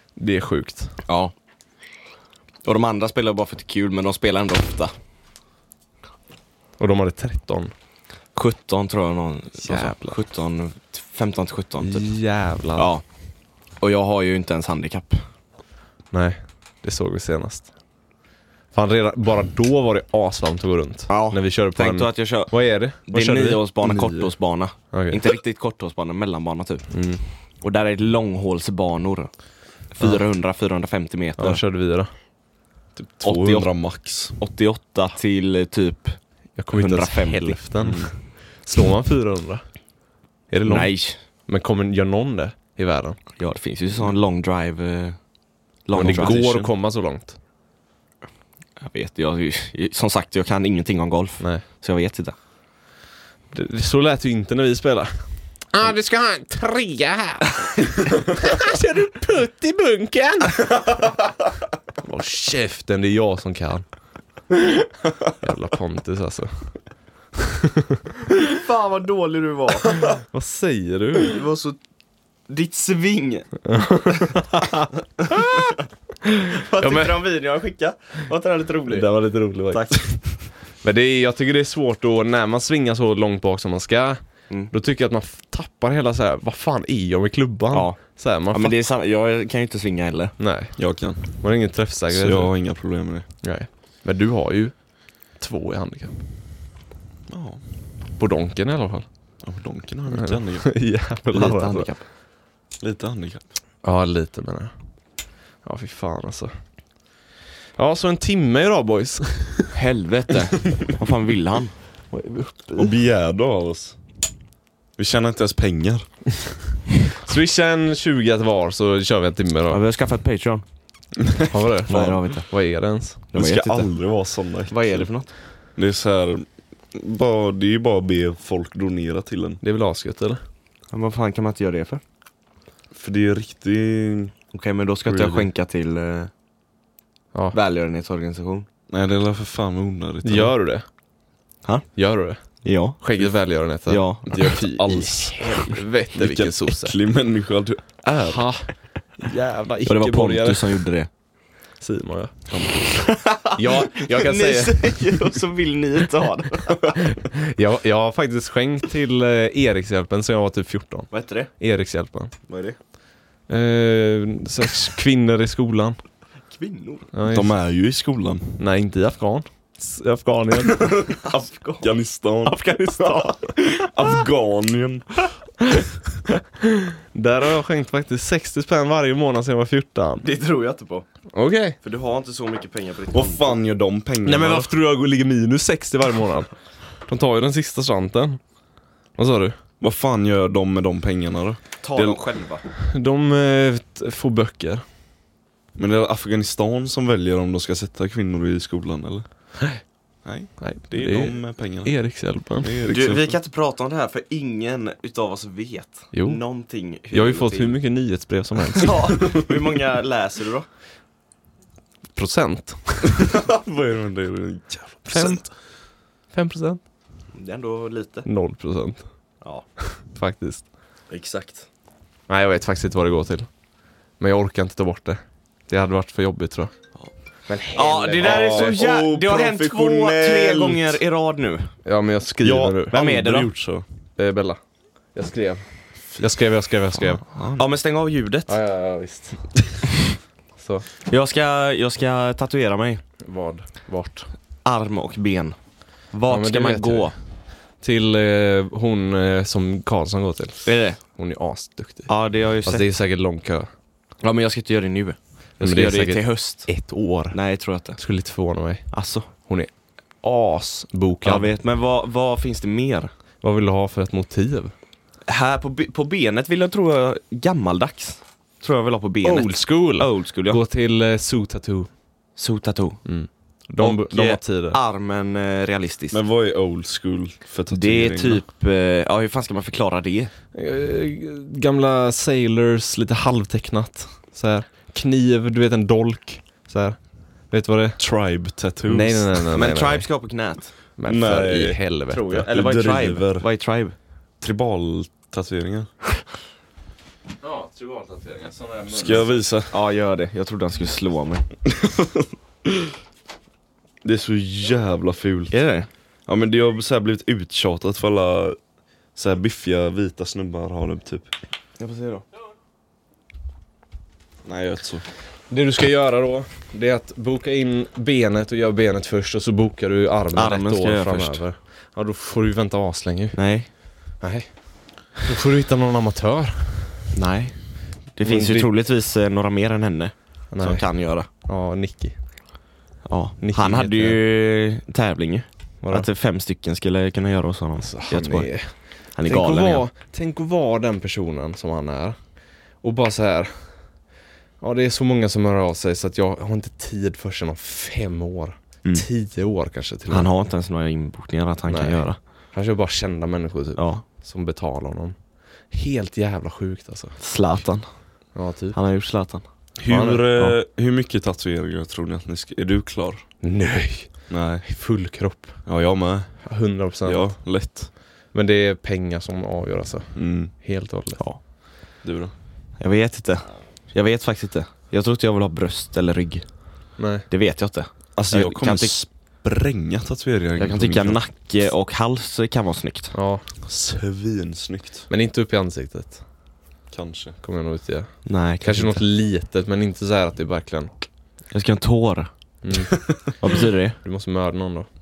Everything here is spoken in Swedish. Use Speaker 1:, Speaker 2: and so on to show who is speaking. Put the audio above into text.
Speaker 1: Det är sjukt.
Speaker 2: Ja. Och de andra spelar bara för att det är kul, men de spelar ändå ofta.
Speaker 1: Och de hade 13.
Speaker 2: 17 tror jag någon som sa.
Speaker 1: Jävlar.
Speaker 2: 17, 15 till 17 typ.
Speaker 1: Jävlar.
Speaker 2: Ja. Och jag har ju inte ens handikapp.
Speaker 1: Nej, det såg vi senast. Fan redan, bara då var det asvarmt att gå runt.
Speaker 2: Ja.
Speaker 1: När vi körde på
Speaker 2: Tänk
Speaker 1: den.
Speaker 2: då att jag kör,
Speaker 1: Vad är det?
Speaker 2: det
Speaker 1: Vad
Speaker 2: är
Speaker 1: körde vi?
Speaker 2: niohålsbana,
Speaker 3: Nio.
Speaker 2: korthålsbana.
Speaker 1: Okej.
Speaker 2: Inte riktigt korthålsbana, mellanbana typ. Och där är det långhålsbanor. 400-450
Speaker 1: Ja, vad
Speaker 2: meter.
Speaker 1: körde vi då?
Speaker 3: Typ 200 max.
Speaker 2: 88 till eh, typ...
Speaker 1: Jag kommer inte ens
Speaker 2: 150.
Speaker 1: hälften. Slår man 400? Är det långt?
Speaker 2: Nej,
Speaker 1: Men kommer, gör någon det i världen?
Speaker 2: ja det finns ju sån long drive... eh, Long
Speaker 1: Men det
Speaker 2: drive.
Speaker 1: går att komma så långt.
Speaker 2: Jag vet, jag, som sagt jag kan ingenting om golf.
Speaker 1: Nej.
Speaker 2: Så jag vet inte.
Speaker 1: Det, det, så lät ju inte när vi spelade. Ah, du ska ha en trea här. Kör du putt i bunken? Håll käften, det är jag som kan. Jävla Pontus alltså.
Speaker 2: Fan vad dålig du var.
Speaker 1: Vad säger du?
Speaker 2: Det var så... Ditt sving! Vad
Speaker 1: Ja, men-
Speaker 2: du om videon jag skickade? Var inte den lite
Speaker 1: Det
Speaker 2: rolig?
Speaker 1: där var lite roligt.
Speaker 2: Tack.
Speaker 1: Men det är, jag tycker det är svårt då när man svingar så långt bak som man ska.
Speaker 2: Mm.
Speaker 1: Då tycker jag att man f- tappar hela så här, vad fan är jag med klubban?
Speaker 2: Ja.
Speaker 1: Så här, man
Speaker 2: Ja men det är samma, jag kan ju inte svinga heller.
Speaker 1: fatt- Nej,
Speaker 3: Jag kan.
Speaker 1: man har ingen
Speaker 3: Så
Speaker 1: träffsäkerhet.
Speaker 3: jag har inga problem med det.
Speaker 1: Nej. Men du har ju två i handikapp.
Speaker 3: Ja,
Speaker 1: På donken i alla fall.
Speaker 3: ja men donken har mycket handikapp.
Speaker 1: Jävlar
Speaker 2: Lite
Speaker 1: alltså.
Speaker 2: handikapp.
Speaker 3: Lite handikapp.
Speaker 1: Ja, lite menar jag. Ja, fy fan alltså. Ja, så en timme idag boys.
Speaker 2: Helvete. Vad fan vill han?
Speaker 3: Och begär du av oss? Vi tjänar inte ens pengar.
Speaker 1: Swisha en 20 att var så kör vi en timme
Speaker 2: Ja,
Speaker 1: idag.
Speaker 2: vi har skaffat Patreon.
Speaker 1: Har vi det?
Speaker 2: Nej det har vi inte.
Speaker 1: Vad är det ens?
Speaker 2: Det var
Speaker 3: ska
Speaker 2: jättete.
Speaker 3: aldrig vara sådana.
Speaker 2: Vad är det för något?
Speaker 3: Det är så här, bara, det är ju bara att be folk donera till en.
Speaker 1: Det är väl asgött eller?
Speaker 2: Ja, vad fan kan man inte göra det för? Okej
Speaker 3: För det är riktigt...
Speaker 2: men då ska inte jag
Speaker 3: Really?
Speaker 2: skänka till eh,
Speaker 1: Ja.
Speaker 2: välgörenhetsorganisation.
Speaker 3: Nej det är väl för fan onödigt.
Speaker 1: Gör du det?
Speaker 2: Ha?
Speaker 1: Gör du det?
Speaker 2: Ja.
Speaker 1: Skägget välgörenheten?
Speaker 2: Ja.
Speaker 1: Det gör fy
Speaker 3: Alls.
Speaker 1: i helvete
Speaker 3: Vilken,
Speaker 1: vilken sosse.
Speaker 3: äcklig människa typ. du är.
Speaker 1: Ha. Jävla
Speaker 2: Och det var
Speaker 1: icke-borgare.
Speaker 2: Pontus som gjorde det.
Speaker 1: Simon ja. ja, jag kan
Speaker 2: Ni
Speaker 1: säga,
Speaker 2: säger och så vill ni inte ha det.
Speaker 1: jag, jag har faktiskt skänkt till eh, Erikshjälpen sen jag var typ 14.
Speaker 2: Vad heter det?
Speaker 1: Erikshjälpen.
Speaker 2: Vad är det?
Speaker 1: Eh, så här, kvinnor i skolan.
Speaker 2: Kvinnor?
Speaker 1: Ja, just-
Speaker 3: De är ju i skolan.
Speaker 1: Nej, inte i Afghan. S- Afghanien.
Speaker 3: Afghanistan.
Speaker 1: Afghanistan.
Speaker 3: Afghanien.
Speaker 1: Där har jag skänkt faktiskt 60 spänn varje månad sen jag var 14.
Speaker 2: Det tror jag inte på.
Speaker 1: Okej.
Speaker 2: För du har inte så mycket pengar på ditt
Speaker 3: Vad fan gör de pengarna?
Speaker 1: Nej men varför tror du jag ligger minus 60 varje månad? De tar ju den sista slanten. Vad sa du?
Speaker 3: Vad fan gör de med de pengarna då?
Speaker 2: Ta
Speaker 3: Det-
Speaker 2: dem själva.
Speaker 1: De eh, t- får böcker.
Speaker 3: Men det är Afghanistan som väljer om de ska sätta kvinnor i skolan eller? Nej.
Speaker 1: Nej,
Speaker 3: Det är de med pengarna.
Speaker 1: Erikshjälpen.
Speaker 3: Det är
Speaker 2: Du,
Speaker 3: liksom-
Speaker 2: vi kan inte prata om det här för ingen utav oss vet
Speaker 1: Jo.
Speaker 2: någonting. hur
Speaker 1: Jag har ju
Speaker 2: det går
Speaker 1: fått
Speaker 2: till.
Speaker 1: hur mycket nyhetsbrev som helst.
Speaker 2: Ja, hur många läser du då?
Speaker 1: Procent.
Speaker 3: Vad är det med det? Det är en jävla procent.
Speaker 1: 5 procent?
Speaker 2: Det är ändå lite.
Speaker 1: 0 procent
Speaker 2: Ja,
Speaker 1: faktiskt.
Speaker 2: exakt.
Speaker 1: Nej jag vet faktiskt inte vad det går till. Men jag orkar inte ta bort det. Det hade varit för jobbigt tror jag.
Speaker 2: Ja, det där är så jävla...
Speaker 3: Åh,
Speaker 2: Det har hänt två, tre
Speaker 3: professionellt.
Speaker 2: gånger i rad nu.
Speaker 1: Ja men jag skriver
Speaker 3: Ja,
Speaker 1: nu.
Speaker 2: Vem är det då?
Speaker 3: aldrig Gjort så.
Speaker 1: Eh, Bella. Jag skrev. Jag skrev, jag skrev, jag skrev.
Speaker 2: Ja, men stäng av ljudet.
Speaker 1: Ja, ja, ja visst. Så.
Speaker 2: Jag ska, jag ska tatuera mig.
Speaker 1: Vad? Vart?
Speaker 2: Arm och ben.
Speaker 1: Ja,
Speaker 2: Vart
Speaker 1: men
Speaker 2: ska
Speaker 1: det
Speaker 2: man
Speaker 1: vet
Speaker 2: gå?
Speaker 1: Till eh, hon eh, som Karlsson går till.
Speaker 2: Är det
Speaker 1: Hon är asduktig.
Speaker 2: Ja, det har jag ju
Speaker 1: Fast
Speaker 2: sett.
Speaker 1: det är säkert lång kö.
Speaker 2: Ja, men jag ska inte göra det nu. Jag
Speaker 1: Men
Speaker 2: ska
Speaker 1: det är
Speaker 2: göra det
Speaker 1: säkert-
Speaker 2: till höst.
Speaker 1: Ett år.
Speaker 2: Nej, jag tror jag inte.
Speaker 1: Skulle inte förvåna mig.
Speaker 2: Alltså,
Speaker 1: Hon är asbokad.
Speaker 2: jag vet. Men vad, vad finns det mer?
Speaker 1: Vad vill du ha för ett motiv?
Speaker 2: Här på, be- på benet vill jag tro jag gammaldags. Tror jag vill ha på benet.
Speaker 1: school.
Speaker 2: Old school ja.
Speaker 1: Gå till eh, Zoo Tattoo.
Speaker 2: So tattoo.
Speaker 1: Mm. De,
Speaker 2: Och,
Speaker 1: de
Speaker 2: eh,
Speaker 1: har tider.
Speaker 2: Armen eh, realistisk.
Speaker 3: Men vad är old school för tatuering?
Speaker 2: det är
Speaker 3: då?
Speaker 2: typ, eh, ja hur fan ska man förklara det?
Speaker 1: Eh, Gamla sailors, lite halvtecknat. Så här. Kniv, du vet en dolk. Så här. Vet du vad det är?
Speaker 3: Tribe tattoos.
Speaker 1: Nej, nej, nej, nej,
Speaker 2: Men
Speaker 1: nej,
Speaker 2: tribe ska på knät.
Speaker 1: Men för
Speaker 3: Nej.
Speaker 1: i helvete.
Speaker 2: Tror jag. Eller vad
Speaker 3: Du
Speaker 2: är tribe?
Speaker 3: driver.
Speaker 2: Vad är tribe?
Speaker 3: Tribal tatueringar.
Speaker 1: Ja, tribaltatueringar. Sådana där
Speaker 3: Ska jag visa?
Speaker 2: Ja gör det, jag trodde han skulle slå mig.
Speaker 3: Det är så jävla fult.
Speaker 2: Är det
Speaker 3: Ja men det har så här blivit uttjatat för alla så här biffiga vita snubbar har det typ.
Speaker 2: Jag får se då.
Speaker 3: Nej jag är så.
Speaker 1: Det du ska göra då, det är att boka in benet och gör benet först och så bokar du armen,
Speaker 2: Armen
Speaker 1: ett
Speaker 2: ska
Speaker 1: år
Speaker 2: jag göra
Speaker 1: framöver.
Speaker 2: först.
Speaker 1: Ja, då får du vänta aslänge ju.
Speaker 2: Nej.
Speaker 1: Nej. Då får du hitta någon amatör.
Speaker 2: Nej. Det finns ju
Speaker 1: det-
Speaker 2: troligtvis eh, några mer än henne som
Speaker 1: Nej.
Speaker 2: kan göra.
Speaker 1: Ja, Nicky.
Speaker 2: Ja.
Speaker 1: Nicky
Speaker 2: Han hade
Speaker 1: heter-
Speaker 2: ju tävling ju.
Speaker 1: Vadå?
Speaker 2: Att fem stycken skulle kunna göra hos honom. Göteborg.
Speaker 1: är,
Speaker 2: Han Alltså, är
Speaker 1: tänk, att
Speaker 2: galen ja.
Speaker 1: vara, tänk att vara den personen som han är. Och bara så här. Ja, det är så många som hör av sig så att jag har inte tid förrän om fem år.
Speaker 2: Mm.
Speaker 1: Tio år kanske till och
Speaker 2: Han
Speaker 1: med.
Speaker 2: har inte ens några inbokningar att han kan
Speaker 1: Nej.
Speaker 2: göra.
Speaker 1: Han kör bara kända människor typ,
Speaker 2: Ja.
Speaker 1: som betalar honom. Helt jävla sjukt alltså.
Speaker 2: Zlatan.
Speaker 1: Ja, typ.
Speaker 2: Han har gjort Zlatan.
Speaker 3: Hur,
Speaker 2: Ja.
Speaker 3: eh, hur mycket tatueringar tror ni att ni ska... Är du klar?
Speaker 1: Nej!
Speaker 3: Nej.
Speaker 1: Full kropp.
Speaker 3: Ja jag med.
Speaker 1: 100 procent.
Speaker 3: Ja, lätt.
Speaker 1: Men det är pengar som avgör alltså.
Speaker 3: Mm.
Speaker 1: Helt och hållet.
Speaker 2: Ja.
Speaker 3: Du då?
Speaker 2: Jag vet inte. Jag vet faktiskt inte. Jag tror inte jag vill ha bröst eller rygg.
Speaker 1: Nej.
Speaker 2: Det vet jag inte.
Speaker 3: Alltså
Speaker 2: Jag
Speaker 3: jag,
Speaker 2: kan
Speaker 3: kommer
Speaker 2: tyck-
Speaker 3: spränga tatueringar.
Speaker 2: Jag kan tycka nacke och hals kan vara snyggt.
Speaker 1: Ja.
Speaker 3: Svinsnyggt.
Speaker 1: Men inte upp i ansiktet.
Speaker 3: Kanske.
Speaker 1: Kommer jag nog inte göra.
Speaker 2: Nej, kanske,
Speaker 1: Kanske
Speaker 2: inte.
Speaker 1: något litet men inte så här att det är verkligen...
Speaker 2: Jag ska ha en tår.
Speaker 1: Mm.
Speaker 2: Vad betyder det?
Speaker 1: Du måste mörda någon då.